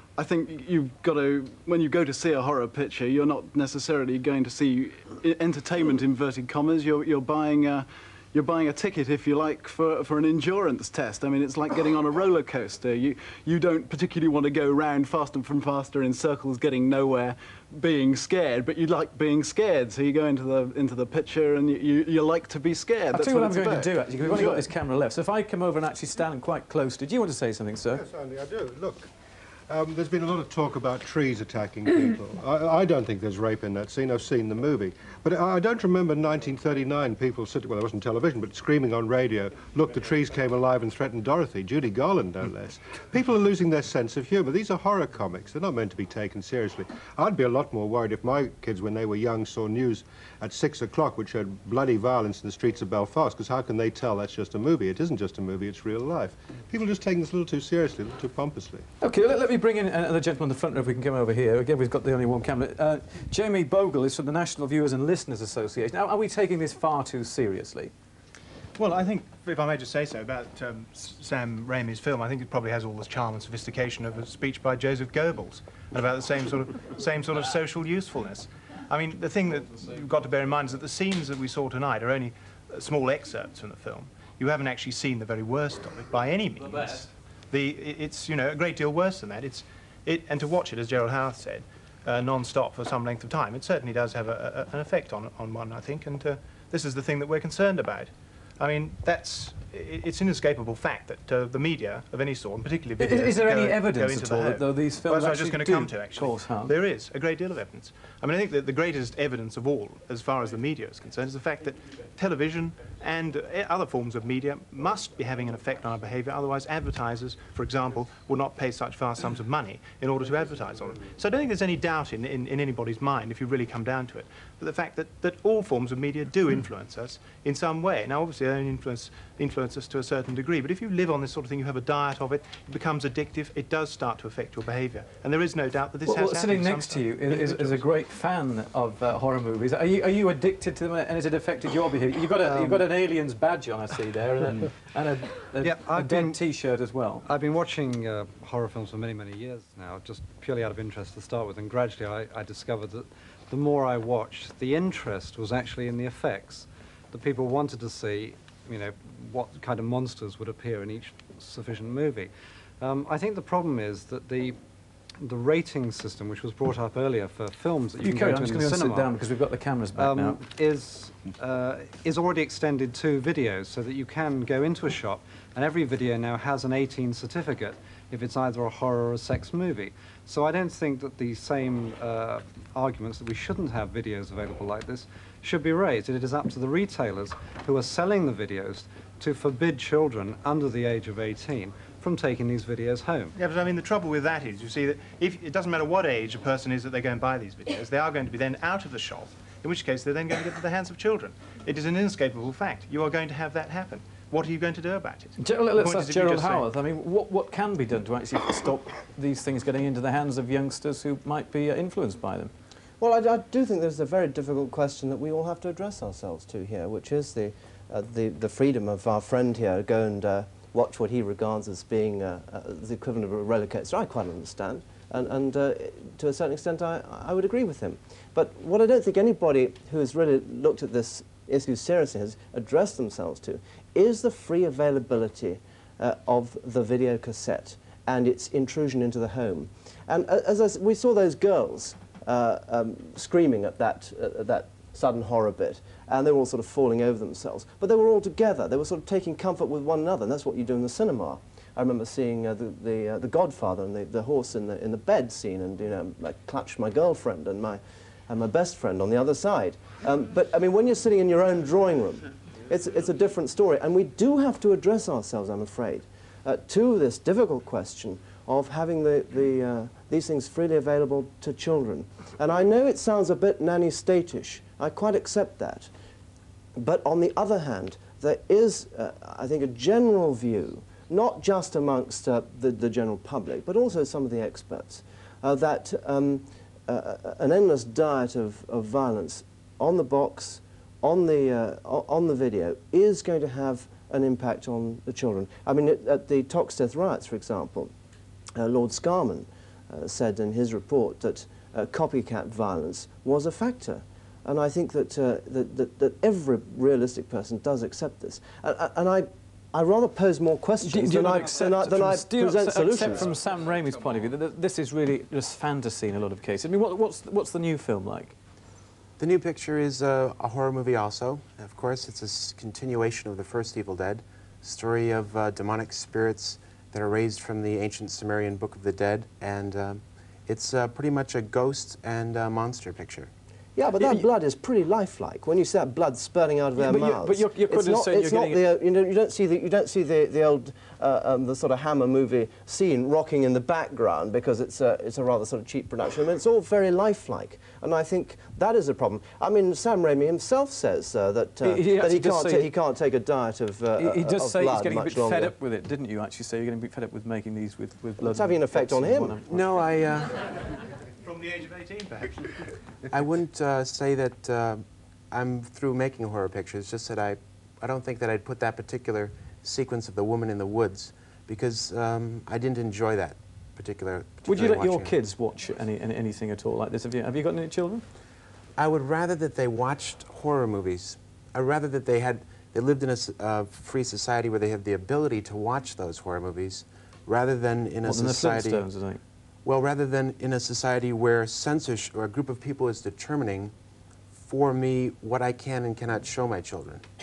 I think you've got to, when you go to see a horror picture, you're not necessarily going to see entertainment inverted commas. You're, you're buying a, you're buying a ticket, if you like, for, for an endurance test. I mean, it's like getting on a roller coaster. You, you don't particularly want to go round faster and faster in circles, getting nowhere, being scared, but you like being scared. So you go into the, into the picture and you, you, you like to be scared. I'll That's tell you what I'm going about. to do, actually, because we've only got this camera left. So if I come over and actually stand quite close, did you want to say something, sir? Yes, Andy, I do. Look, um, there's been a lot of talk about trees attacking people. I, I don't think there's rape in that scene. I've seen the movie. But I, I don't remember 1939 people sitting, well, it wasn't television, but screaming on radio, look, the trees came alive and threatened Dorothy. Judy Garland, no less. People are losing their sense of humour. These are horror comics. They're not meant to be taken seriously. I'd be a lot more worried if my kids, when they were young, saw news at six o'clock which showed bloody violence in the streets of Belfast, because how can they tell that's just a movie? It isn't just a movie, it's real life. People are just taking this a little too seriously, a little too pompously. Okay, let, let me bring in another gentleman on the front row if we can come over here. Again, we've got the only one camera. Uh, Jamie Bogle is from the National Viewers and Listeners Association. Now, are we taking this far too seriously? Well, I think, if I may just say so, about um, Sam Raimi's film, I think it probably has all the charm and sophistication of a speech by Joseph Goebbels, and about the same sort of, same sort of social usefulness. I mean, the thing that you've got to bear in mind is that the scenes that we saw tonight are only uh, small excerpts from the film. You haven't actually seen the very worst of it by any means. The, it's, you know, a great deal worse than that. It's, it, and to watch it, as Gerald Howarth said, uh, non-stop for some length of time, it certainly does have a, a, an effect on, on one, I think, and uh, this is the thing that we're concerned about. I mean, that's it's an inescapable fact that uh, the media of any sort, and particularly Is- video, is there go- any evidence at all that though these Well, films that's what I was just going to come to actually. cause harm? There is a great deal of evidence. I mean, I think that the greatest evidence of all, as far as the media is concerned, is the fact that television and uh, other forms of media must be having an effect on our behaviour. Otherwise, advertisers, for example, will not pay such vast sums of money in order to advertise on it. So I don't think there's any doubt in, in, in anybody's mind, if you really come down to it, but the fact that, that all forms of media do influence us in some way. Now, obviously, they only influence, influence us to a certain degree, but if you live on this sort of thing, you have a diet of it, it becomes addictive, it does start to affect your behaviour. And there is no doubt that this Well, has well, sitting next to you is, is, a great fan of uh, horror movies. Are you, are you addicted to them and has it affected your behaviour? You've got, a, you've got an Aliens badge on, I see there, and a, and a, a, Yeah, a dead T-shirt as well. I've been watching uh, horror films for many, many years now, just purely out of interest to start with, and gradually I, I discovered that the more I watched, the interest was actually in the effects. The people wanted to see, you know, what kind of monsters would appear in each sufficient movie. Um, I think the problem is that the the rating system, which was brought up earlier for films that you, You can go on, I'm to just in the to cinema, sit down because we've got the cameras back um, now. is uh, is already extended to videos, so that you can go into a shop and every video now has an 18 certificate if it's either a horror or a sex movie. So I don't think that the same uh, arguments that we shouldn't have videos available like this should be raised. It is up to the retailers who are selling the videos to forbid children under the age of 18 from taking these videos home. Yeah, but I mean, the trouble with that is, you see, that if it doesn't matter what age a person is that they go and buy these videos, they are going to be then out of the shop, in which case they're then going to get into the hands of children. It is an inescapable fact. You are going to have that happen. What are you going to do about it? Ger- The let's ask is, if you Gerald just say- Howarth. I mean, what, what can be done to actually stop these things getting into the hands of youngsters who might be uh, influenced by them? Well, I, I do think there's a very difficult question that we all have to address ourselves to here, which is the, uh, the, the freedom of our friend here go and uh, watch what he regards as being uh, uh, the equivalent of a roller coaster. I quite understand, and, and uh, to a certain extent I, I would agree with him. But what I don't think anybody who has really looked at this issue seriously has addressed themselves to is the free availability uh, of the video cassette and its intrusion into the home. And uh, as I we saw those girls uh, um, screaming at that, uh, at that sudden horror bit, and they were all sort of falling over themselves. But they were all together. They were sort of taking comfort with one another, and that's what you do in the cinema. I remember seeing uh, the, the, uh, the Godfather and the, the horse in the, in the bed scene, and you know, I clutched my girlfriend and my, and my best friend on the other side. Um, but I mean, when you're sitting in your own drawing room, it's, it's a different story, and we do have to address ourselves, I'm afraid. uh, to this difficult question of having the, the, uh, these things freely available to children. And I know it sounds a bit nanny statish. I quite accept that. But on the other hand, there is, uh, I think, a general view, not just amongst uh, the, the general public, but also some of the experts, uh, that um, uh, an endless diet of, of violence on the box, on the, uh, on the video, is going to have an impact on the children. I mean, at, at the Toxteth riots, for example, uh, Lord Scarman uh, said in his report that uh, copycat violence was a factor. And I think that, uh, that, that, that every realistic person does accept this. And, and I, I rather pose more questions Do, do you than, I, accept, than I, than I do present accept solutions. from Sam Raimi's point of view that this is really just fantasy in a lot of cases? I mean, what, what's, what's the new film like? The new picture is uh, a horror movie also. Of course, it's a continuation of the first Evil Dead, story of uh, demonic spirits that are raised from the ancient Sumerian Book of the Dead, and um it's uh, pretty much a ghost and uh, monster picture. Yeah, but that you- blood is pretty lifelike. When you see that blood spurting out of Yeah, their but you- mouths, but you're- you're it's not, saying it's you're not getting the, you, know, you don't see the, you don't see the, the old, uh, um, the sort of Hammer movie scene rocking in the background because it's a, it's a rather sort of cheap production. I mean, it's all very lifelike, and I think that is a problem. I mean, Sam Raimi himself says uh, that, uh, He- he that he can't, say- he can't take a diet of, uh, He, he does of say he's getting a bit longer. fed up with it, didn't you, actually say? You're getting a bit fed up with making these with, with blood. It's having an effect on him. whatnot. No, I, uh, From the age of 18, perhaps. I wouldn't uh, say that uh, I'm through making horror pictures, just that I, I don't think that I'd put that particular sequence of the woman in the woods because um, I didn't enjoy that particular. Would you let your watching it. kids watch any, any, anything at all like this? Have you, have you got any children? I would rather that they watched horror movies. I'd rather that they had they lived in a uh, free society where they had the ability to watch those horror movies, rather than in a What, than the society. Flintstones, I think. Well, rather than in a society where censorship or a group of people is determining for me what I can and cannot show my children.